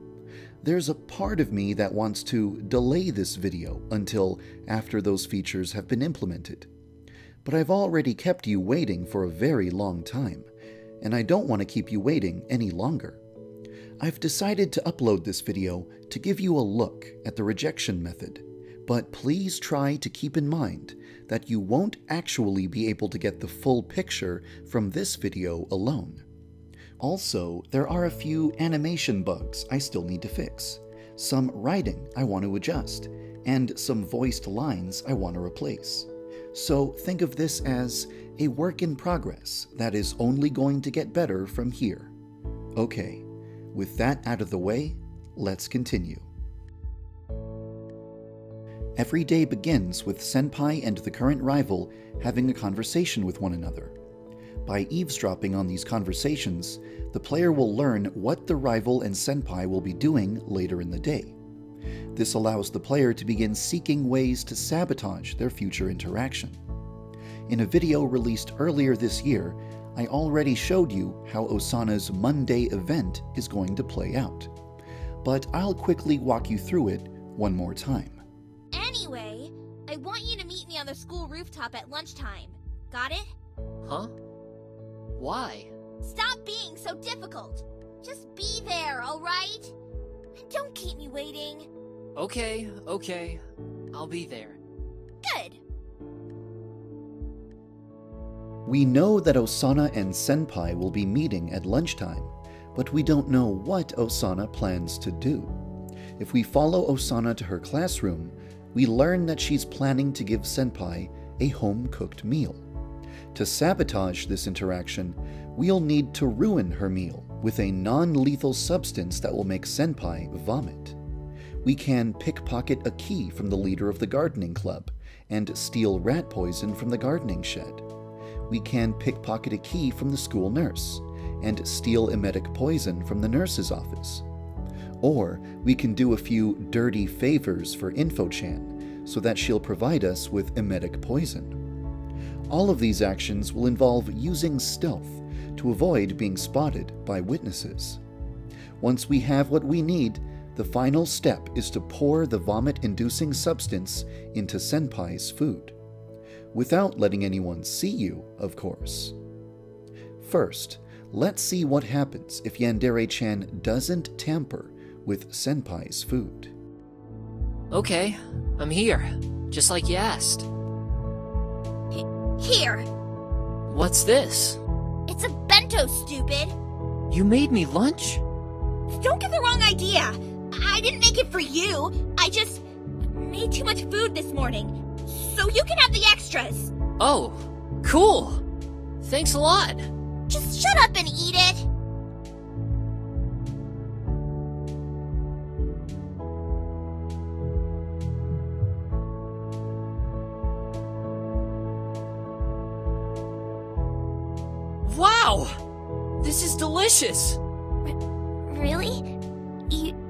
There's a part of me that wants to delay this video until after those features have been implemented. But I've already kept you waiting for a very long time, and I don't want to keep you waiting any longer. I've decided to upload this video to give you a look at the rejection method but please try to keep in mind that you won't actually be able to get the full picture from this video alone. Also, there are a few animation bugs I still need to fix, some writing I want to adjust, and some voiced lines I want to replace. So think of this as a work in progress that is only going to get better from here. Okay, with that out of the way, let's continue. Every day begins with Senpai and the current rival having a conversation with one another. By eavesdropping on these conversations, the player will learn what the rival and Senpai will be doing later in the day. This allows the player to begin seeking ways to sabotage their future interaction. In a video released earlier this year, I already showed you how Osana's Monday event is going to play out. But I'll quickly walk you through it one more time. Anyway, I want you to meet me on the school rooftop at lunchtime. Got it? Huh? Why? Stop being so difficult. Just be there, alright? And don't keep me waiting. Okay, okay. I'll be there. Good. We know that Osana and Senpai will be meeting at lunchtime, but we don't know what Osana plans to do. If we follow Osana to her classroom, we learn that she's planning to give Senpai a home cooked meal. To sabotage this interaction, we'll need to ruin her meal with a non lethal substance that will make Senpai vomit. We can pickpocket a key from the leader of the gardening club and steal rat poison from the gardening shed. We can pickpocket a key from the school nurse and steal emetic poison from the nurse's office. Or we can do a few dirty favors for InfoChan so that she'll provide us with emetic poison. All of these actions will involve using stealth to avoid being spotted by witnesses. Once we have what we need, the final step is to pour the vomit inducing substance into Senpai's food. Without letting anyone see you, of course. First, let's see what happens if Yandere chan doesn't tamper with Senpai's food. Okay, I'm here. Just like you asked. Here, What's this? it's a bento, stupid. You made me lunch? Don't get the wrong idea. I didn't make it for you. I just made too much food this morning. So you can have the extras. Oh, cool. Thanks a lot. Just shut up and eat it. This is delicious! Really? You